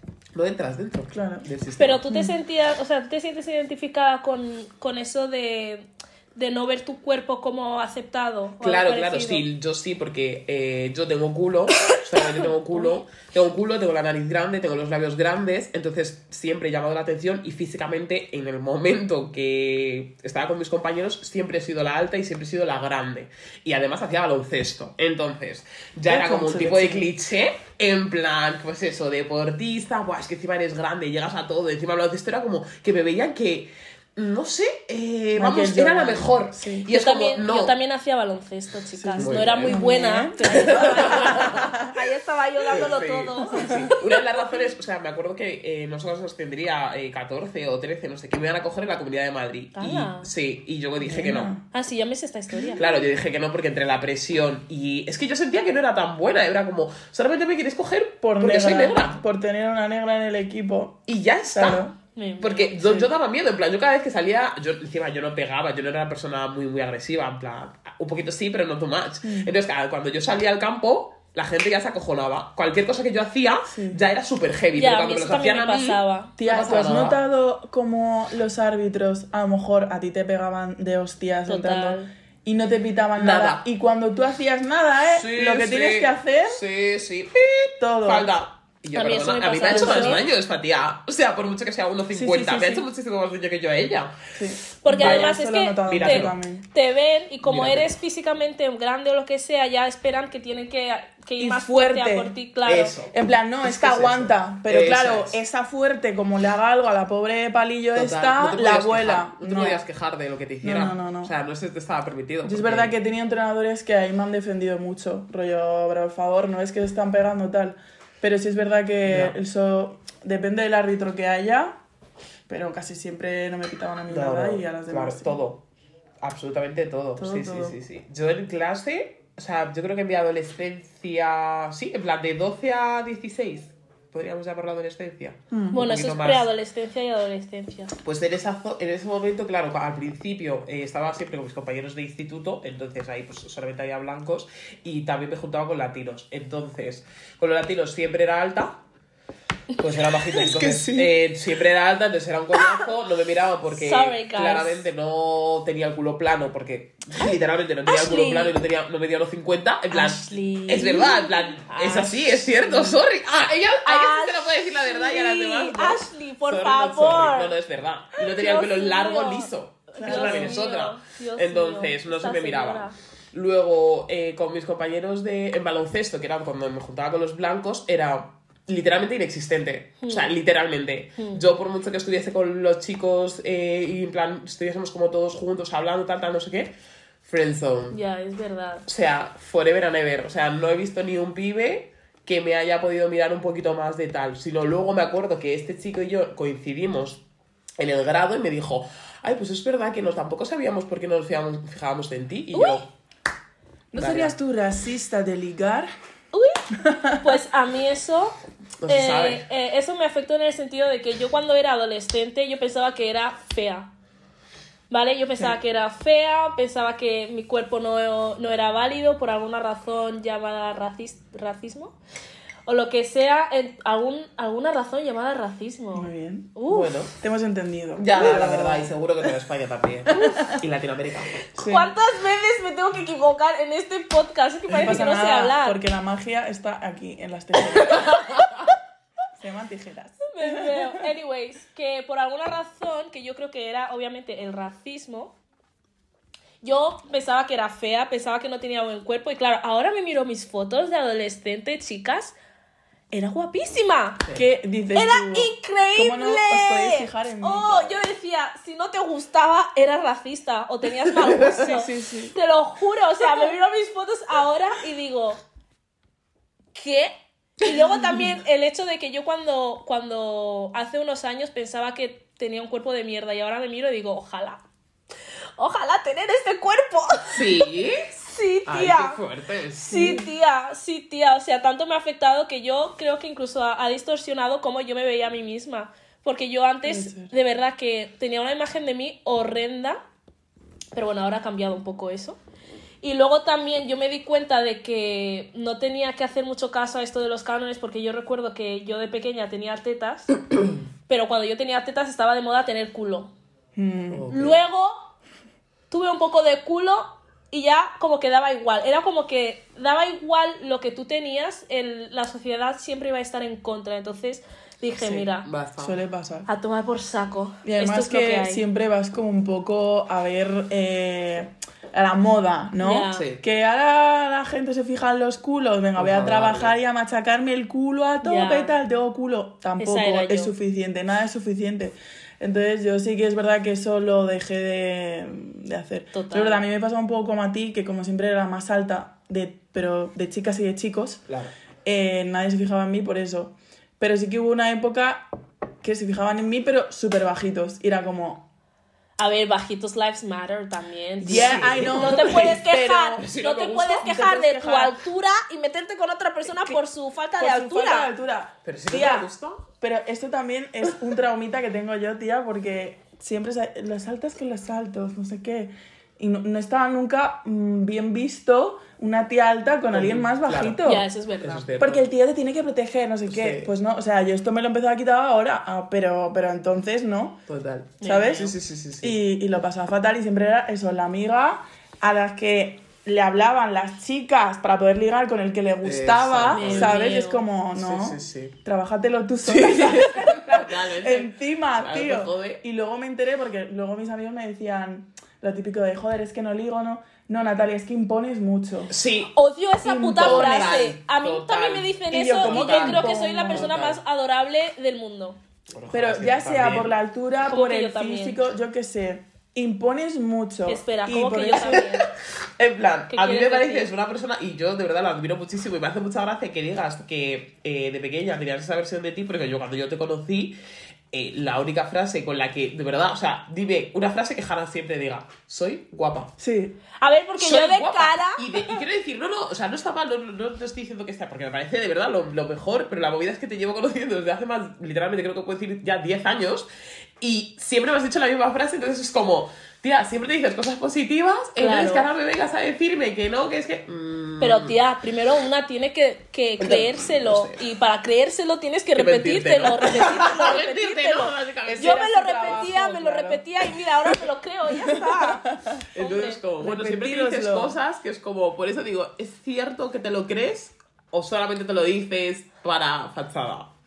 no entras dentro Claro. del sistema. Pero tú te sentías, o sea, ¿tú te sientes identificada con, con eso de, de no ver tu cuerpo como aceptado? Claro, claro, sí, yo sí, porque eh, yo tengo culo, o sea, yo tengo culo, tengo culo, tengo la nariz grande, tengo los labios grandes, entonces siempre he llamado la atención y físicamente en el momento que estaba con mis compañeros siempre he sido la alta y siempre he sido la grande. Y además hacía baloncesto, entonces ya era como un tipo de cliché, en plan, pues eso, deportista, buah, es que encima eres grande, llegas a todo, encima baloncesto era como que me veían que... No sé, eh, vamos, era la mejor. sí. Y Yo es como, también, no. yo también hacía baloncesto, chicas. no era bien. muy Muy buena, pero ahí estaba yo dándolo Sí, todo. sí, sí. Una de las razones, o sea, me acuerdo que eh, nosotros nos tendría eh, 14 o 13, no sé, que me iban a coger en la Comunidad de Madrid. Y, sí, y yo dije que no. Ah, sí, ya me sé esta historia. Claro, yo dije que no porque entre la presión y... Es que yo sentía que no era tan buena, era como, solamente me quieres coger Por porque negra, soy negra. Por tener una negra en el equipo. Y ya está. Claro. Me- Porque yo, yo daba miedo, en plan, yo cada vez que salía, yo encima yo no pegaba, yo no era una persona muy, muy agresiva, en plan, un poquito sí, pero no too much. Mm. Entonces, claro, cuando yo salía al campo, la gente ya se acojonaba. Cualquier cosa que yo hacía Sí. ya era súper heavy, Ya, pero cuando los hacían a mí, pasaba. Tía, no ¿tú has notado como los árbitros a lo mejor a ti te pegaban de hostias entrando y no te pitaban nada? Nada. Y cuando tú hacías nada, ¿eh? Sí, Lo que sí. tienes que hacer, Sí, sí. todo. Falta. Y yo, A mí eso perdona, me a mí me ha hecho más daño esta tía. O sea, por mucho que sea 1,50, Sí, sí, sí, me ha hecho muchísimo más daño que yo a ella. Sí. Porque Vaya, además es que te, también. te ven y como Míratelo. eres físicamente grande o lo que sea, ya esperan que tienen que, que ir Y más fuerte a fuerte. por ti, claro. Eso. En plan, no, Es que es aguanta. eso. Pero Eso claro, es. esa fuerte, como le haga algo a la pobre palillo Total, esta, no la abuela. quejar, No te podías quejar de lo que te hicieran. No, no, no, no. O sea, no se te estaba permitido. Yo es porque- verdad que he tenido entrenadores que ahí me han defendido mucho. Rollo, por favor, no es que se están pegando tal. Pero sí es verdad que eso depende del árbitro que haya. Pero casi siempre no me quitaban a mí No, nada no, y a las Claro, demás. sí. todo. Absolutamente todo. Todo, sí, todo. sí, sí, sí. Yo en clase, o sea, yo creo que en mi adolescencia, sí, en plan de 12 a 16, podríamos llamarlo adolescencia. Mm. Bueno, eso es preadolescencia y adolescencia. Pues en, esa, en ese momento, claro, al principio eh, estaba siempre con mis compañeros de instituto, entonces ahí pues solamente había blancos y también me juntaba con latinos. Entonces, con los latinos siempre era alta, pues era bajito. Es que entonces, sí. eh, siempre era alta, entonces era un coñazo, no me miraban porque Sorry, claramente no tenía el culo plano, porque literalmente no tenía el culo Ashley. plano y no, tenía, no medía los 50. En plan, Ashley. es verdad, en plan, es así, es cierto, sorry. Ah, ella, a ella sí se la puede decir la verdad y a las demás no. Ashley, por Sorry, not favor. No, no, es verdad. Y no tenía el Dios pelo largo, mío. liso. Dios Eso también es otra. Dios Entonces, mío, no se me miraba. señora. Luego, eh, con mis compañeros de, en baloncesto, que era cuando me juntaba con los blancos, era literalmente inexistente. O Hmm. sea, literalmente. Yo, por mucho que estuviese con los chicos eh, y en plan, estuviésemos como todos juntos hablando, tal, tal, no sé qué, Friendzone. Ya, es verdad. O sea, forever and ever. O sea, no he visto ni un pibe que me haya podido mirar un poquito más de tal. Sino luego me acuerdo que este chico y yo coincidimos en el grado y me dijo, ay, pues es verdad que no, tampoco sabíamos por qué no nos fijábamos, fijábamos en ti. Y yo, ¿No Vale. serías tú racista de ligar? Uy, pues a mí eso, No se eh, sabe. eh, eso me afectó en el sentido de que yo cuando era adolescente yo pensaba que era fea. ¿Vale? Yo pensaba que era fea, pensaba que mi cuerpo no, no era válido por alguna razón llamada racis- racismo. O lo que sea, en algún, alguna razón llamada racismo. Muy bien. Uf. bueno. Te hemos entendido. Ya, Pero- la verdad, y seguro que en España también. y Latinoamérica. Sí. ¿Cuántas veces me tengo que equivocar en este podcast? Es que No parece pasa que no sé nada, hablar. porque la magia está aquí, en las tijeras. Se llaman tijeras. Me veo. Anyways, que por alguna razón, que yo creo que era obviamente el racismo, yo pensaba que era fea, pensaba que no tenía buen cuerpo y claro, ahora me miro mis fotos de adolescente, chicas, era guapísima. ¿Qué dices Era tú? increíble. ¿Cómo no os podéis fijar en mí? Oh, yo decía, si no te gustaba, eras racista o tenías mal gusto. Sí, sí, sí. Te lo juro, o sea, me miro mis fotos ahora y digo, ¿qué? Y luego también el hecho de que yo cuando, cuando hace unos años pensaba que tenía un cuerpo de mierda y ahora me miro y digo, ojalá. Ojalá tener este cuerpo. Sí. Sí, Ay, tía. qué fuerte. Sí, tía, sí, tía. O sea, tanto me ha afectado que yo creo que incluso ha, ha distorsionado cómo yo me veía a mí misma. Porque yo antes, de verdad, que tenía una imagen de mí horrenda. Pero bueno, ahora ha cambiado un poco eso. Y luego también yo me di cuenta de que no tenía que hacer mucho caso a esto de los cánones porque yo recuerdo que yo de pequeña tenía tetas, pero cuando yo tenía tetas estaba de moda tener culo. Mm. Luego tuve un poco de culo y ya como que daba igual. Era como que daba igual lo que tú tenías, el- la sociedad siempre iba a estar en contra. Entonces dije, Sí. mira, Basta. Suele pasar. a tomar por saco. Y además Esto es que, lo que hay. siempre vas como un poco a ver eh, a la moda, ¿no? Ya. Sí. Que ahora la gente se fija en los culos, venga, Por voy a trabajar vale. y a machacarme el culo a tope Ya. y tal, tengo culo. Tampoco es yo. suficiente, nada es suficiente. Entonces yo sí que es verdad que eso lo dejé de, de hacer. Total. Pero es verdad, a mí me pasa un poco como a ti, que como siempre era la más alta, de, pero de chicas y de chicos, Claro. eh, nadie se fijaba en mí por eso. Pero sí que hubo una época que se fijaban en mí, pero súper bajitos. Y era como, A ver, bajitos lives matter también. yeah, I know. No te puedes quejar, pero- si no no te me puedes gusta, no te quejar de puedes tu quejar. altura y meterte con otra persona por su falta por de su altura. falta de altura. Pero si no Tía, te gusta. Pero esto también es un traumita que tengo yo, tía, porque siempre los altos con los altos, no sé qué. Y no, no estaba nunca mm, bien visto una tía alta con alguien más Claro. bajito. Ya, eso es Eso verdad. es cierto. Porque el tío te tiene que proteger, no sé qué. Sí. Pues no, o sea, yo esto me lo empezó a quitar ahora, ah, pero, pero entonces no. Total. ¿Sabes? Sí, sí, sí, sí. sí. Y, y lo pasaba fatal y siempre era eso, la amiga a la que le hablaban las chicas para poder ligar con el que le gustaba, Exacto. ¿sabes? Es como, no, Sí, sí, sí. trabajátelo tú sola. Totalmente. Encima, Claro, tío. jode. Y luego me enteré porque luego mis amigos me decían lo típico de, joder, es que no ligo, no. No, Natalia, es que impones mucho. Sí. Odio esa puta Total, frase. A mí total. también me dicen Y yo, eso ¿cómo y yo creo que soy la persona Total. más adorable del mundo. Pero ya sea también. por la altura, Como por que el yo también. físico, yo qué sé. Impones mucho. Espera, Y ¿cómo por que yo también? En plan, ¿Qué a mí me parece es una persona, y yo de verdad la admiro muchísimo, y me hace mucha gracia que digas que eh, de pequeña tenías esa versión de ti, porque yo cuando yo te conocí, eh, la única frase con la que, de verdad, o sea, dime una frase que Hannah siempre diga, soy guapa. Sí. A ver, porque Soy yo de guapa. cara. Y, de- y quiero decir, no, no, o sea, no está mal, no, no, no te estoy diciendo que está, porque me parece de verdad lo, lo mejor, pero la movida es que te llevo conociendo desde hace más, literalmente creo que puedo decir ya 10 años, y siempre me has dicho la misma frase, entonces es como, tía, siempre te dices cosas positivas, entonces Claro. que ahora me vengas a decirme que no, que es que... mm, Pero tía, primero una tiene que, que Entonces, creérselo. no sé. Y para creérselo tienes que Que repetírtelo, repetírtelo, repetírtelo. Básicamente. Yo me lo repetía, trabajo, me lo claro. repetía y mira, ahora me lo creo, ya está. Entonces, como, bueno, siempre dices cosas que es como, por eso digo, ¿es cierto que te lo crees o solamente te lo dices para fachada?